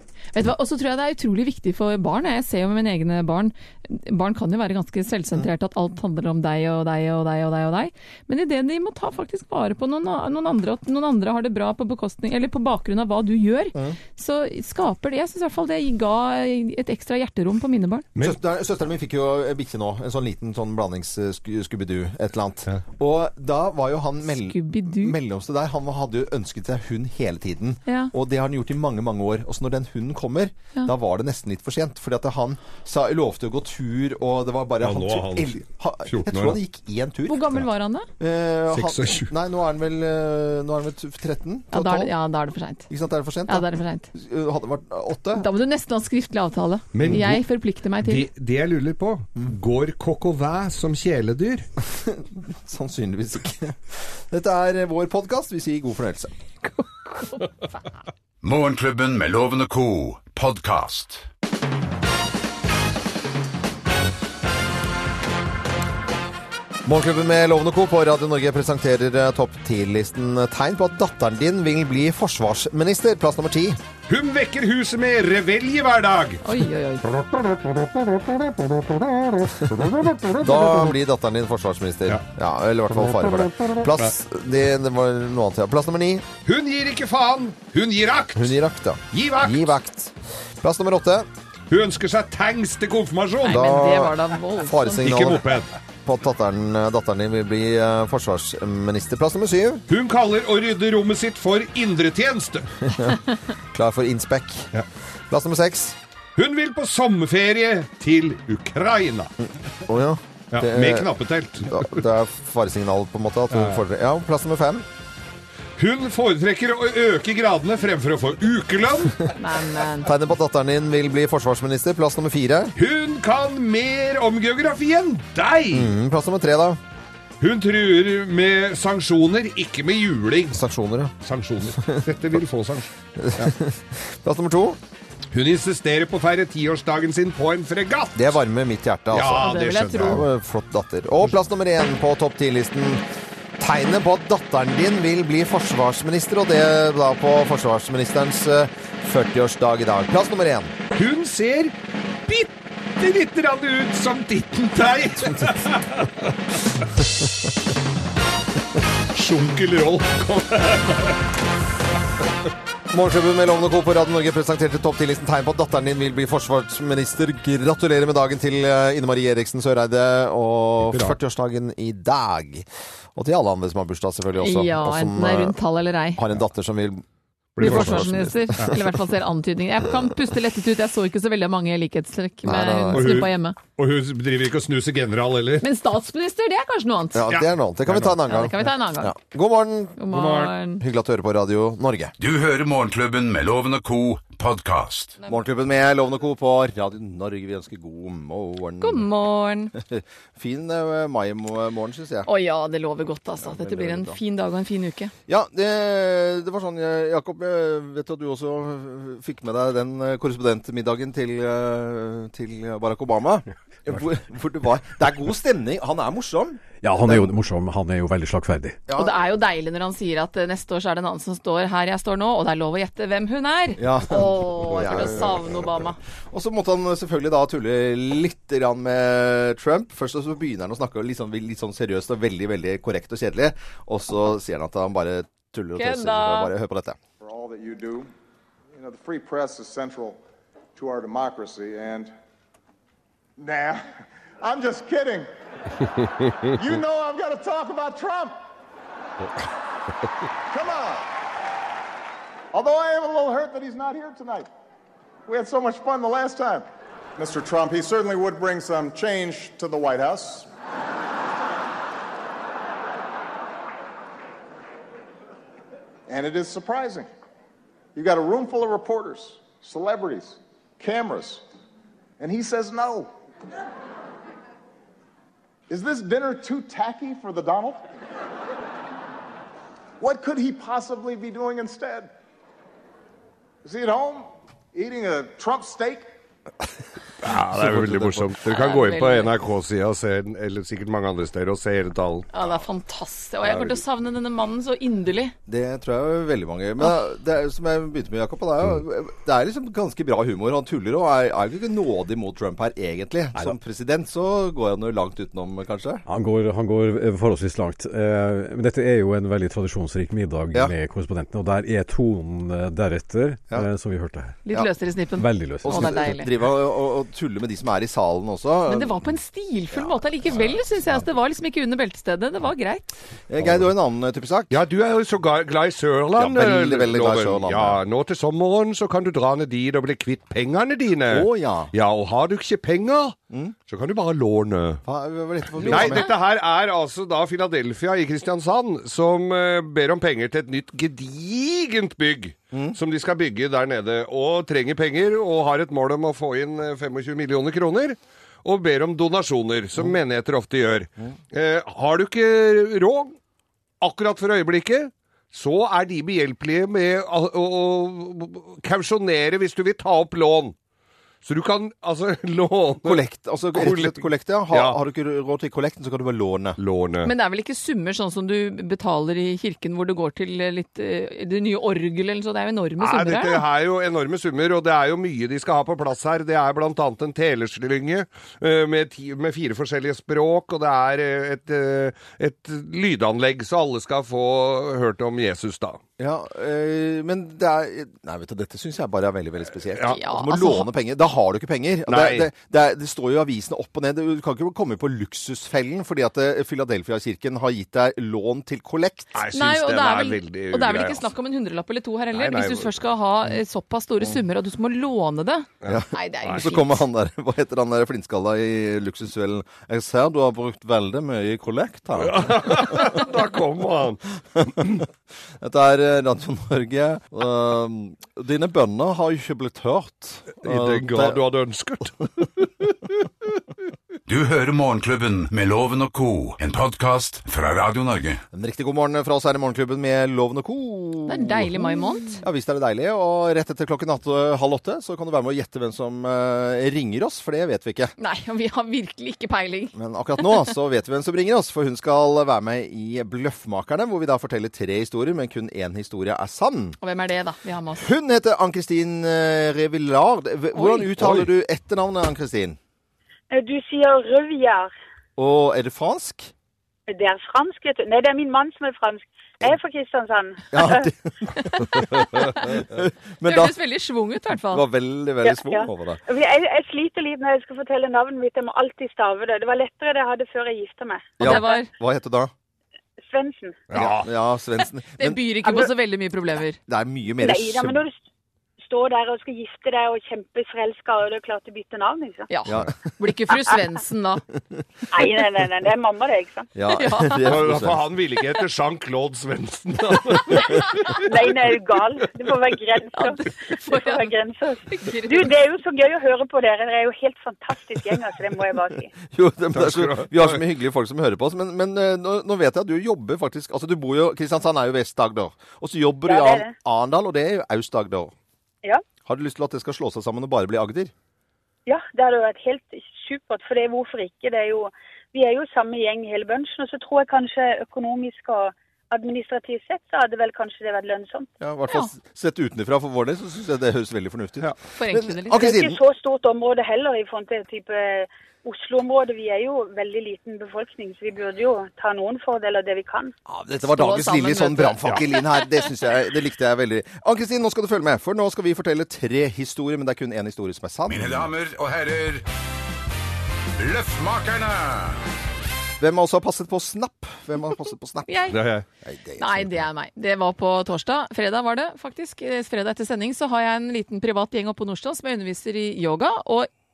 Vet du hva, Og så tror jeg det er utrolig viktig for barn. Jeg ser jo med mine egne barn Barn kan jo være ganske selvsentrerte, at alt handler om deg og deg og deg og deg. og deg. Men i det de må ta faktisk vare på noen, noen andre, at noen andre har det bra på, bekostning, eller på bakgrunn av hva du gjør, så skaper det Jeg syns i hvert fall det ga et ekstra hjerterom på mine barn. Men- Søster, søsteren min fikk jo bikkje nå. En sånn liten sånn blandings-Scooby-Doo, et eller annet. Ja. Og da var jo han mell Scooby-Doo. mellomste der. Han hadde jo ønsket seg hund hele tiden. Ja. Og det har han gjort i mange, mange år. Og så når den hunden kommer, da var det nesten litt for sent. Fordi at han sa, lovte å gå tur, og det var bare Ja, nå er han el- ha- Jeg 14 tror år, da. han gikk én tur. Hvor gammel var han da? Eh, han- 26. Nei, nå er han vel, eh, nå er han vel 13? Ja, da er 12? det, ja, da er det for seint. Ikke sant, er det for sent? Ja, da er det for sent. Eh, Hadde det vært åtte? Da må du nesten ha skriftlig avtale. Men hvor- Jeg forplikter meg til Det, det jeg lurer på, går kokk og væ som kjæledyr? Sannsynligvis ikke. Dette er vår podkast. Vi sier god fornøyelse. Morgenklubben med Loven og Co. podkast. Morgenklubben med Loven og Co. på Radio Norge presenterer eh, topp 10-listen tegn på at datteren din vil bli forsvarsminister. Plass nummer ti. Hun vekker huset med revelje hver dag! Oi, oi, oi. Da blir datteren din forsvarsminister. Ja. Eller i hvert fall fare for det. Plass det, det var noe annet. Ja. Plass nummer ni. Hun gir ikke faen! Hun gir akt! Hun gir akt, ja. Gi vakt! Gi vakt. Plass nummer åtte. Hun ønsker seg tanks til konfirmasjon! Nei, men det var da voldsomt. Ikke Faresignaler moped. på at datteren, datteren din vil bli eh, forsvarsminister. Plass nummer syv. Hun kaller å rydde rommet sitt for indretjeneste. Klar for inspekk. Ja. Plass nummer seks. Hun vil på sommerferie til Ukraina. Å ja. Ja, Det- med knappetelt. Da- Det er faresignal, på en måte. At hun får, ja, plass nummer fem. Hun foretrekker å øke gradene fremfor å få ukelønn. Men, men. Tegnet på at datteren din vil bli forsvarsminister. Plass nummer fire. Hun kan mer om geografi enn deg! Mm, plass nummer tre, da. Hun truer med sanksjoner, ikke med juling. Sanksjoner, ja. Sanksjoner. Dette vil få sanksjoner. Plass nummer to. Hun insisterer på å feire tiårsdagen sin på en fregatt. Det varmer mitt hjerte, altså. Ja, Ja, det det vil jeg Det skjønner jeg. var en Flott datter. Og plass nummer én på topp ti-listen. Tegnet på at datteren din vil bli forsvarsminister, og det da på forsvarsministerens eh, 40-årsdag i dag. Plass nummer én. Hun ser bitte lite grann ut som Ditten Teit. Æsj, onkel Rolf! Kom. Morgenklubben med Lovende Co. på Radio Norge presenterte topp 10-listen tegn på at datteren din vil bli forsvarsminister. Gratulerer med dagen til eh, Ine Marie Eriksen Søreide og Bra. 40-årsdagen i dag. Og til alle andre som har bursdag, selvfølgelig også. Ja, og som enten det er rundt eh, tall eller ei. har en datter som vil Blir forsvarsminister. forsvarsminister. Eller i hvert fall ser antydninger. Jeg kan puste lettet ut, jeg så ikke så veldig mange likhetstrekk med nei, nei. hun snuppa hjemme. Og hun driver ikke og snuser general heller. Men statsminister, det er kanskje noe annet. Ja, det er noe annet. Det kan vi ta en Ja, annen det kan gang. vi ta en annen Ja. gang. God morgen. God morgen. Hyggelig at du hører på Radio Norge. Du hører Morgenklubben med Loven og Co. podkast. Morgenklubben med Lovende Co. på Radio Norge. Vi ønsker god morgen. God morgen. Fin eh, mai-morgen, syns jeg. Å ja, det lover godt, altså. Dette blir en fin dag og en fin uke. Ja, det, det var sånn, eh, Jakob. Jeg vet at du også eh, fikk med deg den eh, korrespondentmiddagen til, eh, til Barack Obama. Hvor, hvor det, var, det er god stemning. Han er morsom. Ja, han er jo morsom. Han er jo veldig slagferdig. Ja. Og det er jo deilig når han sier at eh, neste år så er det en annen som står her jeg står nå, og det er lov å gjette hvem hun er. Ja. Å, jeg kommer til å savne Obama. Og så måtte han selvfølgelig da tulle litt grann med Trump. Først så begynner han å snakke litt sånn, litt sånn seriøst og veldig veldig korrekt og kjedelig. Og så sier han at han bare tuller og tøyser. Kødda! Bare hør på dette. for all that you do. You know, the free press is central to our democracy, and. Nah, I'm just kidding. you know I've got to talk about Trump. Come on. Although I am a little hurt that he's not here tonight. We had so much fun the last time. Mr. Trump, he certainly would bring some change to the White House. And it is surprising. You've got a room full of reporters, celebrities, cameras, and he says no. Is this dinner too tacky for the Donald? What could he possibly be doing instead? Is he at home eating a Trump steak? Ja, det er jo veldig morsomt. Dere kan Ja, gå inn på veldig. NRK-sida, og se den, eller sikkert mange andre steder, og se hele talen. Ja, det er fantastisk. Og jeg kommer til å savne denne mannen så inderlig. Det tror jeg er veldig mange. Ah. Men det er, som jeg begynte med, Jakob, og det er, Mm. jo- det er liksom ganske bra humor. Han tuller og er, er jo ikke nådig mot Trump her, egentlig. Som president så går han jo langt utenom, kanskje. Han går, han går eh, forholdsvis langt. Eh, men dette er jo en veldig tradisjonsrik middag Ja. med korrespondentene, og der er tonen eh, deretter, Ja. eh, som vi hørte her. Litt Ja. løsere i snippen. Veldig løs. Og Å, det er deilig. driver han og, og tuller med de som er i salen også. Men det var på en stilfull måte likevel, syns jeg. Altså, det var liksom ikke under beltestedet. Det var greit. Eh, Geir, du har en annen type sak. Ja, du er jo så ga- glad i Sørland. Ja, veldig, veldig glad i Loven. Sørland, ja. Ja, nå til sommeren så kan du dra ned dit og bli kvitt pengene dine. Å, ja. Mm. Ja, og har du ikke penger, så kan du bare låne. Hva hva var dette for Nei, noe? dette her er altså da Philadelphia i Kristiansand som eh, ber om penger til et nytt gedigent bygg som de skal bygge der nede. Og trenger penger og har et mål om å få inn eh, 25 millioner kroner. Og ber om donasjoner, som menigheter ofte gjør. Eh, har du ikke råd akkurat for øyeblikket, så er de behjelpelige med å, å, å kausjonere hvis du vil ta opp lån. Så du kan altså låne Kollekt. Altså rett og slett kollekt, ja. Har, Ja. har du ikke råd til kollekten, så kan du bare låne. Lånet. Men det er vel ikke summer sånn som du betaler i kirken hvor du går til eh, litt, eh, det nye orgelet eller noe sånt. Det er jo enorme summer Nei, dette her. da. er jo enorme summer, og det er jo mye de skal ha på plass her. Det er bl.a. en teleslynge eh, med, ti- med fire forskjellige språk, og det er eh, et, eh, et lydanlegg, så alle skal få hørt om Jesus, da. Ja, øh, men det er Nei, vet du, dette syns jeg bare er veldig veldig spesielt. Ja. Ja, du må altså- låne penger. Da har du ikke penger. Det, Nei. det, det, er- det står jo i avisene opp og ned. Du kan ikke komme på luksusfellen fordi at eh, Philadelphia-kirken har gitt deg lån til kollekt. Jeg syns Nei, og den det, er er, vel, og veldig det er vel ugrei, ikke snakk om en hundrelapp eller to her heller. Nei, nei, Hvis du først skal ha eh, såpass store summer at du må låne det. Nei, det er Og ikke så fint. kommer han der, hva heter han der flintskalla i luksusfellen. Jeg ser du har brukt veldig mye i kollekt her. altså. Da kommer han! Dette er eh, Radio Norge. Eh, dine bønner har jo ikke blitt hørt. I Eh, den grad det- du hadde ønsket. Du hører Morgenklubben med Loven og Co., en podkast fra Radio Norge. En riktig god morgen fra oss her i Morgenklubben med Loven og Co. Det er en deilig mai måned. Ja, visst er det deilig. Og rett etter klokken åtte, halv åtte så kan du være med å gjette hvem som eh, ringer oss, for det vet vi ikke. Nei, og vi har virkelig ikke peiling. Men akkurat nå så vet vi hvem som ringer oss, for hun skal være med i Bløffmakerne, hvor vi da forteller tre historier, men kun én historie er sann. Og hvem er det, da? Vi har med oss. Hun heter Ann-Kristin eh, Revillard. Hv- Hvordan Oi. Oi. uttaler du etternavnet, Ann-Kristin? Eh, Du sier revyer. Og er det fransk? Det er fransk, vet du. Nei, det er min mann som er fransk. Jeg er fra Kristiansand. Ja, det... Men Det da hørtes veldig schwung ut, i hvert det fall. var veldig, veldig Ja, svung ja. over deg. Jeg, jeg sliter litt når jeg skal fortelle navnet mitt. Jeg må alltid stave det. Det var lettere det jeg hadde før jeg gifta meg. Og det var Hva heter du da? Svendsen. Ja. Ja, Svendsen. Det Men byr ikke på så veldig mye problemer. det er mye mer Nei da, men når du s- står der og skal gifte deg og kjempeforelska, og det er klart du bytter navn, ikke sant? Ja. Ja. Blir ikke fru Svendsen da. Nei, nei, nei, nei, det er mamma det, ikke sant? Ja, Ja. det er For, for prosent. han ville ikke hete Jean-Claude Svendsen. Nei, nei, er du gal? Det får være grenser. det Det får får være grenser. Du, det er jo så gøy å høre på dere. Dere er jo helt fantastisk gjeng, altså. Det må jeg bare si. Jo, det, men det er skal du så, ha. vi har så mye hyggelige folk som hører på oss, men, men eh, nå, nå vet jeg at du jobber faktisk Altså, du bor jo Kristiansand er jo Vest-Agder, og så jobber du Ja, i det er Arn- Arendal, og det er jo Aust-Agder. Ja. Har du lyst til at det skal slå seg sammen og bare bli Agder? Ja, det hadde vært helt supert. For det, hvorfor ikke? Det er jo, vi er jo samme gjeng hele bunchen. Og så tror jeg kanskje økonomisk og administrativt sett så hadde vel kanskje det vært lønnsomt. Ja, i hvert fall Ja. s- sett utenfra for vår del, så syns jeg det høres veldig fornuftig ut. Forenkle det litt. Det er Ann-Kristin, ikke så stort område heller i forhold til type Oslo-området. Vi er jo veldig liten befolkning, så vi burde jo ta noen fordeler det vi kan. Ja, dette var Stå dagens sammen, lille vet sånn du. brannfakkelin her. Det, synes jeg, det likte jeg veldig. Ann-Kristin, nå skal du følge med, for nå skal vi fortelle tre historier, men det er kun én historie som er sann. Mine damer og herrer, Løffmakerne! Hvem av oss har passet på Snap? Hvem har passet på Snap? Jeg. Nei, det er meg. Det var på torsdag. Fredag var det, faktisk. Eh, Fredag etter sending så har jeg en liten privat gjeng oppe på Nordstrand som jeg underviser i yoga. og